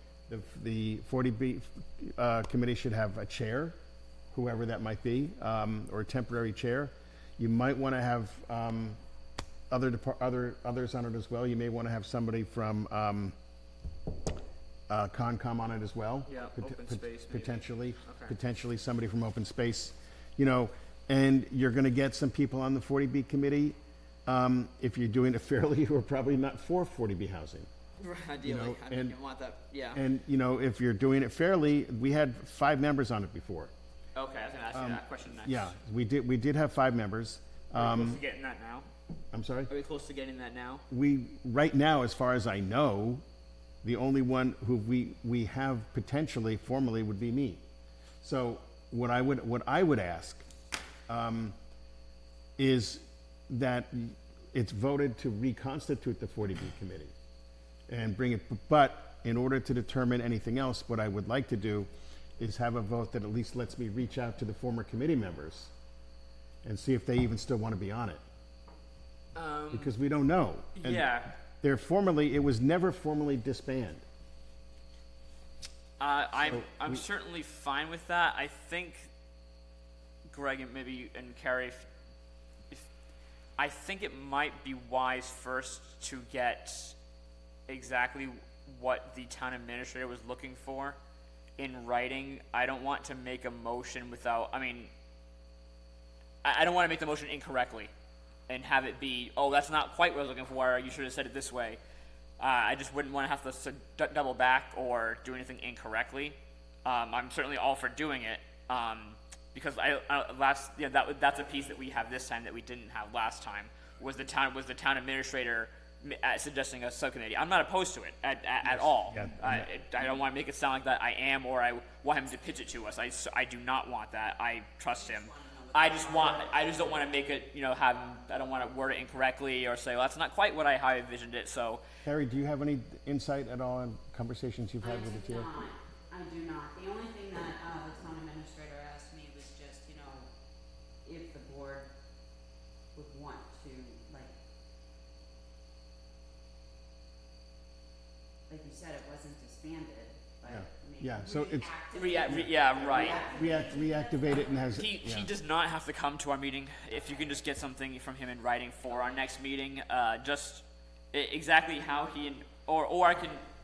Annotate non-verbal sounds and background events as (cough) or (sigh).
The, the 40B uh, committee should have a chair, whoever that might be, um, or a temporary chair. You might want to have um, other, depar- other, others on it as well. You may want to have somebody from um, uh, Concom on it as well. Yeah, pot- open pot- space maybe. Potentially, Okay. potentially somebody from open space, you know, and you're going to get some people on the 40B committee, um, if you're doing it (laughs) fairly, who are probably not for 40B housing. Ideally, know, (laughs) I mean, and- you want that, yeah. And, you know, if you're doing it fairly, we had five members on it before. Okay, I was gonna ask you that question next. um, Yeah, we did, we did have five members. Are we Um, close to getting that now? I'm sorry? Are we close to getting that now? We, right now, as far as I know, the only one who we, we have potentially formally would be me. So what I would, what I would ask, um, is that it's voted to reconstitute the 40B committee and bring it, but in order to determine anything else, what I would like to do is have a vote that at least lets me reach out to the former committee members and see if they even still want to be on it. Um, Because we don't know. And yeah, They're formally, it was never formally disbanded. uh, I'm, I'm certainly fine with that. I think Greg and maybe you- and Carrie, if, if, I think it might be wise first to get exactly what the town administrator was looking for in writing. I don't want to make a motion without, I mean, I, I don't want to make the motion incorrectly and have it be, oh, that's not quite what I was looking for, or you should have said it this way. Uh, I just wouldn't want to have to s- d- double back or do anything incorrectly. Um, I'm certainly all for doing it um, because I, I last yeah that was- that's a piece that we have this time that we didn't have last time was the town was the town administrator m- uh, suggesting a subcommittee. I'm not opposed to it at, at, at all. yeah, I- I, I don't want to make it sound like that I am or I want him to pitch it to us. I, s- I do not want that. I trust him. I just want, I just don't want to make it, you know, have, I don't want to word it incorrectly or say, well, that's not quite what I, how I envisioned it, so. Harry, do you have any insight at all on conversations you've I had with the do chair? not, I do not. The only thing that, uh, the town administrator asked me was just, you know, if the board would want to, like, like you said, it wasn't disbanded, Yeah. but maybe Yeah, so it's- reactivate Rea- re- yeah, right. React, reactivate it and has, He, yeah. he does not have to come to our meeting. If you can just get something from him in writing for our next meeting, uh, just e- exactly how he and, or, or I can,